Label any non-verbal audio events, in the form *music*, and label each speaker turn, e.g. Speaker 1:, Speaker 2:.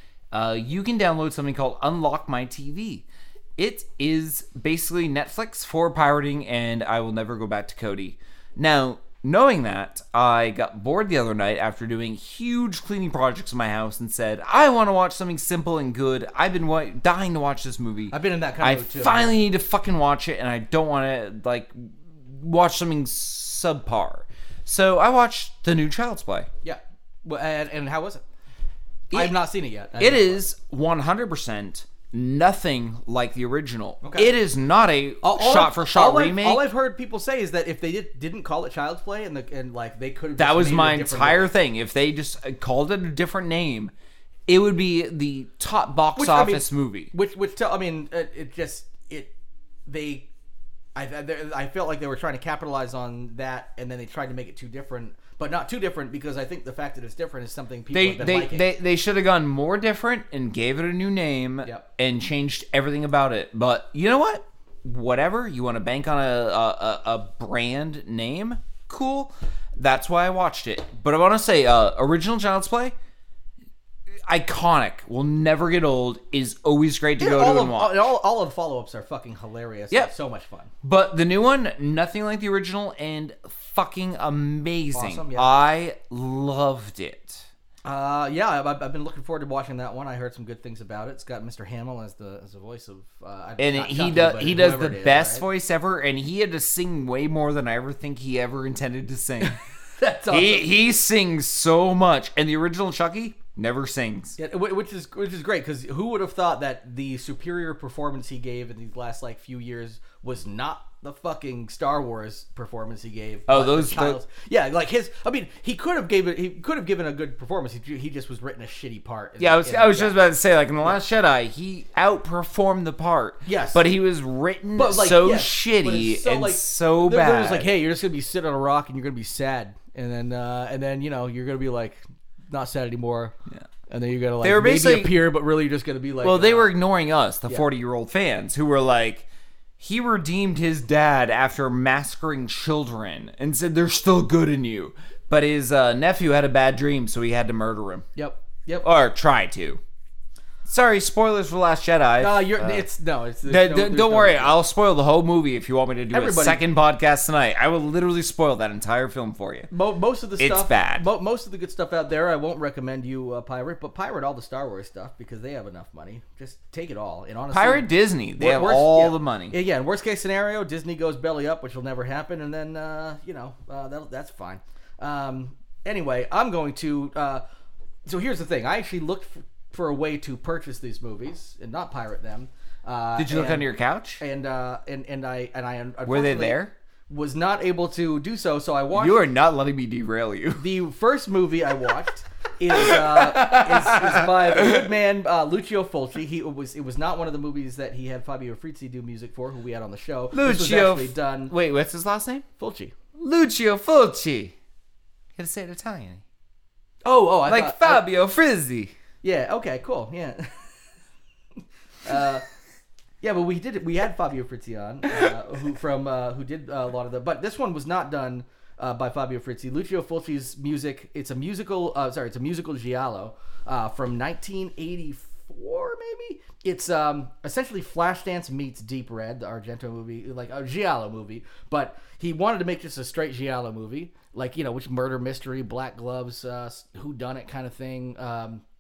Speaker 1: uh, you can download something called Unlock My TV. It is basically Netflix for pirating, and I will never go back to Kodi. Now, knowing that, I got bored the other night after doing huge cleaning projects in my house and said, I want to watch something simple and good. I've been wa- dying to watch this movie.
Speaker 2: I've been in that kind
Speaker 1: I
Speaker 2: of mood, too.
Speaker 1: finally need to fucking watch it, and I don't want to, like, watch something subpar. So I watched the new Child's Play.
Speaker 2: Yeah, well, and, and how was it? I've not seen it yet. I
Speaker 1: It is 100% nothing like the original.
Speaker 2: Okay.
Speaker 1: It is not a shot for shot
Speaker 2: I've-
Speaker 1: remake.
Speaker 2: all I've heard people say is that if they did, didn't call it Child's Play and the and like they could have
Speaker 1: that was my
Speaker 2: made it a different
Speaker 1: entire
Speaker 2: way.
Speaker 1: thing. If they just uh, called it a different name, it would be the top box
Speaker 2: Which, I mean,
Speaker 1: office movie.
Speaker 2: Which which tell I mean it, it just it they I I felt like they were trying to capitalize on that and then they tried to make it too different, but not too different because I think the fact that it's different is something people
Speaker 1: They
Speaker 2: have been
Speaker 1: they,
Speaker 2: liking.
Speaker 1: they they should have gone more different and gave it a new name
Speaker 2: Yep.
Speaker 1: and changed everything about it. But you know what? Whatever you want to bank on a a, a, a brand name, cool. That's why I watched it. But I want to say, uh, original Child's Play, iconic, will never get old. Is always great to go
Speaker 2: all
Speaker 1: to
Speaker 2: of,
Speaker 1: and watch.
Speaker 2: all, all of the follow-ups are fucking hilarious.
Speaker 1: Yeah,
Speaker 2: Yep. so much fun.
Speaker 1: But the new one, nothing like the original, and fucking amazing.
Speaker 2: Awesome, yeah.
Speaker 1: I loved it.
Speaker 2: Uh, yeah, I've, I've been looking forward to watching that one. I heard some good things about it. It's got Mr. Hamill as the as the voice of, uh,
Speaker 1: and he
Speaker 2: Chucky,
Speaker 1: does he does the
Speaker 2: is,
Speaker 1: best
Speaker 2: right?
Speaker 1: voice ever, and he had to sing way more than I ever think he ever intended to sing. *laughs*
Speaker 2: That's awesome.
Speaker 1: he he sings so much, and the original Chucky never sings.
Speaker 2: Yeah, which is which is great because who would have thought that the superior performance he gave in these last like few years was not the fucking Star Wars performance he gave?
Speaker 1: Oh,
Speaker 2: the
Speaker 1: those-
Speaker 2: yeah, like his. I mean, he could have gave it. He could have given a good performance. He, he just was written a shitty part.
Speaker 1: Yeah, I was I was
Speaker 2: yeah.
Speaker 1: just about to say like in the Last Jedi, he outperformed the part.
Speaker 2: Yes.
Speaker 1: but he was written
Speaker 2: But like,
Speaker 1: so
Speaker 2: yes,
Speaker 1: shitty
Speaker 2: so,
Speaker 1: and
Speaker 2: like,
Speaker 1: so bad.
Speaker 2: They're just like, hey, you're just gonna be sitting on a rock and you're gonna be sad, and then uh, and then you know you're gonna be like not sad anymore. Yeah. And then you're gonna like
Speaker 1: They were
Speaker 2: maybe
Speaker 1: basically-
Speaker 2: appear, but really you're just gonna be like.
Speaker 1: Well, they
Speaker 2: uh,
Speaker 1: were ignoring us, the 40 year old fans, who were like, he redeemed his dad after massacring children and said they're still good in you. But his uh, nephew had a bad dream, so he had to murder him.
Speaker 2: Yep. Yep.
Speaker 1: Or try to. Sorry, spoilers for Last Jedi.
Speaker 2: Uh, you're. it's no. It's. no- there's
Speaker 1: don't
Speaker 2: no-
Speaker 1: worry, I'll spoil the whole movie if you want me to do a second podcast tonight. I will literally spoil that entire film for you.
Speaker 2: Mo- most of the
Speaker 1: It's
Speaker 2: stuff.
Speaker 1: bad.
Speaker 2: Mo- most of the good stuff out there, I won't recommend you uh, pirate, but pirate all the Star Wars stuff because they have enough money. Just take it all. And honestly,
Speaker 1: Pirate Disney, they
Speaker 2: wor-
Speaker 1: have
Speaker 2: worst-
Speaker 1: all
Speaker 2: yeah.
Speaker 1: the money.
Speaker 2: Yeah, worst case scenario, Disney goes belly up, which will never happen, and then uh, you know uh, that, that's fine. Um, anyway, I'm going to. Uh, so here's the thing: I actually looked for, for a way to purchase these movies and not pirate them. Uh,
Speaker 1: Did you look under your couch?
Speaker 2: And uh, and and I and I
Speaker 1: Were they there?
Speaker 2: Was not able to do so, so I watched.
Speaker 1: You are not letting me derail you.
Speaker 2: The first movie I watched is, uh, is, is by the good man uh, Lucio Fulci. He it was it was not one of the movies that he had Fabio Frizzi do music for, who we had on the show. This was
Speaker 1: Lucio.
Speaker 2: actually done
Speaker 1: Wait, what's his last name?
Speaker 2: Fulci.
Speaker 1: Lucio Fulci. You had to say it Italian.
Speaker 2: Oh, oh, I
Speaker 1: Like
Speaker 2: thought, I-
Speaker 1: Fabio Frizzi.
Speaker 2: Yeah, okay, cool, yeah. *laughs* uh, yeah, but we did we had Fabio Frizzi on, uh, who from uh, who did a lot of the, but this one was not done. Uh, by Fabio Frizzi, Lucio Fulci's music. It's a musical. Uh, sorry, it's a musical giallo uh, from 1984 maybe. It's um essentially Flashdance meets Deep Red, the Argento movie, like a giallo movie. But he wanted to make just a straight giallo movie, like you know, which murder mystery, black gloves, uh, who done it kind of thing. Um,